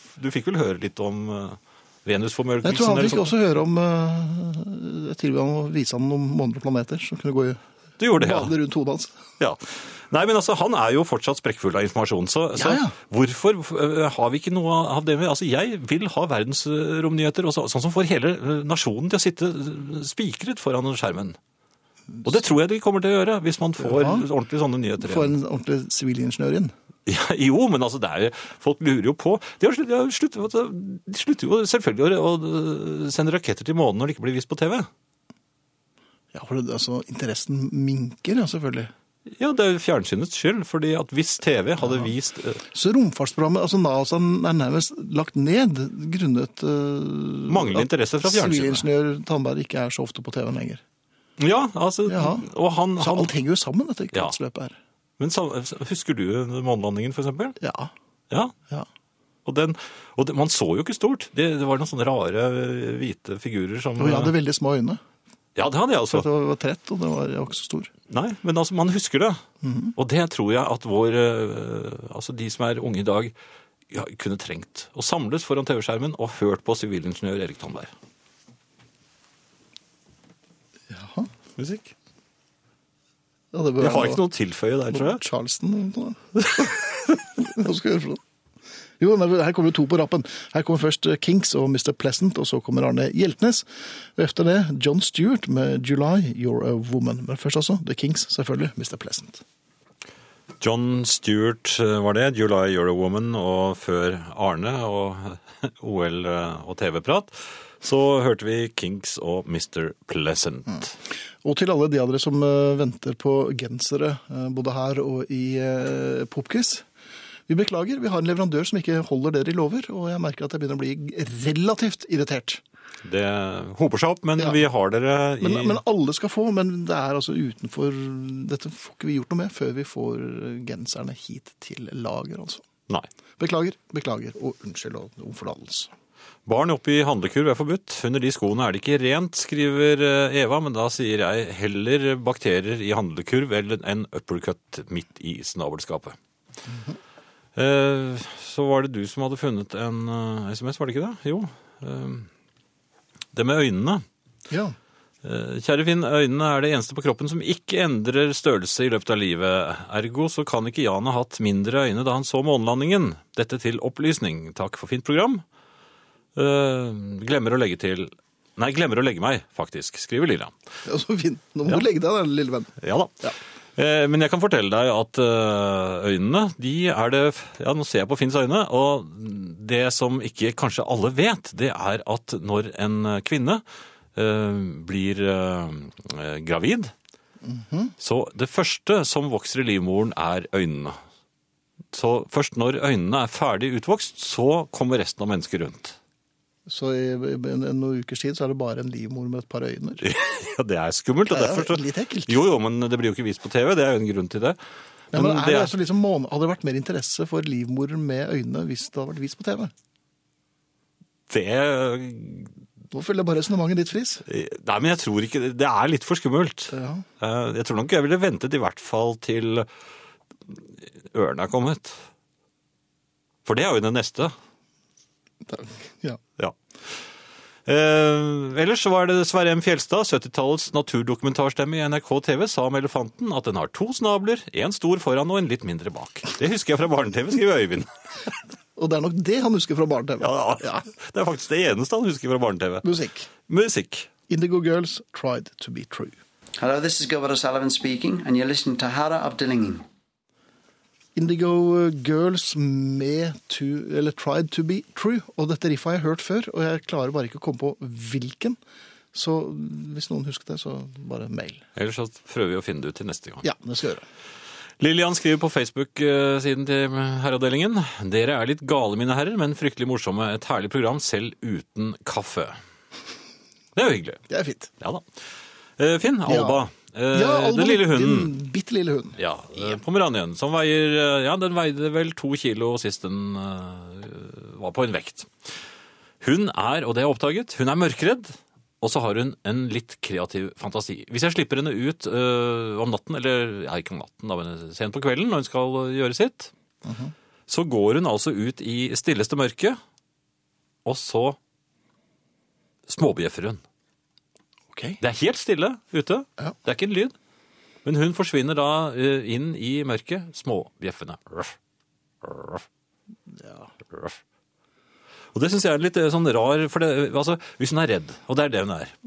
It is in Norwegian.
du fikk vel høre litt om eh, venusformørkelsen? Jeg tror han eller fikk sånt. også høre om eh, Jeg tilbød ham å vise ham noen måneder og planeter som kunne gå i sånn? Du gjorde det, ja. bade rundt hodet hans. Ja. Nei, men altså, Han er jo fortsatt sprekkfull av informasjon, så, Ja, så ja. hvorfor øh, har vi ikke noe av det? med? Altså, Jeg vil ha verdensromnyheter, og så, sånn som får hele øh, nasjonen til å sitte øh, spikret foran skjermen. Og det tror jeg de kommer til å gjøre, hvis man får Ja. ordentlig sånne nyheter. Få igjen. en ordentlig sivilingeniør inn. Ja, jo, men altså, det er, jo- folk lurer jo på. De, har slutt, de, har slutt, de slutter jo selvfølgelig å, å øh, sende raketter til månen når det ikke blir vist på TV. Ja, for det, altså, interessen minker, ja, selvfølgelig. Ja, Det er jo fjernsynets skyld, fordi at hvis TV hadde vist øh, Så romfartsprogrammet, altså NASA, er nærmest lagt ned grunnet uh, Manglende interesse fra fjernsynet. Sivilingeniør Tandberg ikke er så ofte på TV-en lenger. Ja, altså, Ja. og han, Så han alt henger jo sammen, dette Sånn. Ja. kretsløpet her. Men sam- husker du månelandingen, for eksempel? Ja. Ja. ja. Og, den, og det, man så jo ikke stort. Det, det var noen sånne rare eh, hvite figurer som Og jeg hadde veldig små øyne. Ja, det hadde jeg også. For at jeg var trett, og det var, jeg var ikke så stor. Nei, men altså, man husker det. Og det tror jeg at vår eh, Altså, de som er unge i dag, ja, kunne trengt. Å samles foran TV-skjermen og hørt på sivilingeniør Erik Tandberg. Jaha. Musikk. Ja, det bør Jeg har være ikke noe å tilføye der, tror jeg. Charleston eller noe. Hva skal jeg gjøre for noe? Jo, nei, Her kommer det to på rappen. Her kommer først eh, Kinks og Mr. Pleasant, og så kommer Arne Hjeltnes. Og etter det John Stewart med 'July You're a Woman'. Men først altså The Kinks, selvfølgelig. Mr. Pleasant. John Stewart eh, var det, July You're a Woman, og før Arne og OL og TV-prat, så hørte vi Kinks og Mr. Pleasant. Og til alle de av dere som eh, venter på gensere, eh, både her og i eh, Popquiz. Vi beklager, vi har en leverandør som ikke holder dere i lover, og jeg merker at jeg begynner å bli relativt irritert. Det hoper seg opp, men Ja. vi har dere i Men, men alle skal få, men det er altså utenfor Dette får ikke vi gjort noe med før vi får eh, genserne hit til lager, altså. Nei. Beklager, beklager, og unnskyld og om forlatelse. Barn oppi handlekurv er forbudt. Under de skoene er det ikke rent, skriver eh, Eva, men da sier jeg heller bakterier i handlekurv eller en uppercut midt i snabelskapet. Eh, Så var det du som hadde funnet en eh, SMS, var det ikke det? Jo. eh, Det med øynene. Ja. Eh, Kjære Finn, øynene er det eneste på kroppen som ikke endrer størrelse i løpet av livet. Ergo så kan ikke Jan ha hatt mindre øyne da han så månelandingen. Dette til opplysning. Takk for fint program. Eh, glemmer å legge til Nei, glemmer å legge meg, faktisk, skriver Lilla. ja så fint. Altså, Nå må du legge deg, da, lille venn. Ja da. Eh, Men jeg kan fortelle deg at eh, øynene, de er det Ja, nå ser jeg på Finns øyne, og det som ikke kanskje alle vet, det er at når en kvinne eh, blir eh, gravid, Mhm. så det første som vokser i livmoren, er øynene. Så først når øynene er ferdig utvokst, så kommer resten av mennesket rundt. Så i, i en, en, noen ukers tid så er det bare en livmor med et par øyne. Ja, det er skummelt. og Det er derfor så... litt ekkelt. Jo, jo, men det blir jo ikke vist på TV. Det er jo en grunn til det. Ja, men Men er det altså liksom måne, hadde det vært mer interesse for livmorer med øyne hvis det hadde vært vist på TV? det Nå følger jeg bare resonnementet ditt, Friis. Nei, men jeg tror ikke Det er litt for skummelt. Ja. Eh, Jeg tror nok jeg ville ventet i hvert fall til ørene er kommet. For det er jo den neste. Ja. Ja. Eh, ellers så var det Sverre M. Fjelstad, 70-tallets naturdokumentarstemme i NRK TV, sa om elefanten at den har to snabler, en stor foran og en litt mindre bak. Det husker jeg fra barne-TV, skriver Øyvind. Og det er nok det han husker fra barne-TV. Ja, Det er faktisk det eneste han husker fra barne-TV. Musikk. Musikk. Indigo Girls Tried To Be True. Hello, this is Gilbert O'Sullivan speaking, and you're listening to Hara of Dillingham. Indigo Girls med to, eller Tried To Be True. Og dette riffet har jeg hørt før, og jeg klarer bare ikke å komme på hvilken. Så hvis noen husker det, så bare mail. Ellers så prøver vi å finne det ut til neste gang. Ja, det skal jeg gjøre. Lillian skriver på Facebook-siden til herreavdelingen. Dere er litt gale, mine herrer, men fryktelig morsomme. Et herlig program, selv uten kaffe. Det er jo hyggelig. Det er fint. Ja da. Eh, Finn, Alba. Eh, Alba, den lille hunden. Den bitte lille hunden. Ja, eh, Pomeranien, som veier eh, Ja, den veide vel to kilo sist den eh, var på en vekt. Hun er, og det er oppdaget, hun er mørkredd, og så har hun en litt kreativ fantasi. Hvis jeg slipper henne ut eh, om natten, eller ja, ikke om natten, da, men sent på kvelden når hun skal gjøre sitt, Mhm. så går hun altså ut i stilleste mørke, og så småbjeffer hun. Ok. Det er helt stille ute. Ja. Det er ikke en lyd. Men hun forsvinner da eh, inn i mørket, småbjeffende. Ruff, ruff, ruff. Og det syns jeg er litt eh, sånn rar, for det, altså, hvis hun er redd, og det er det hun er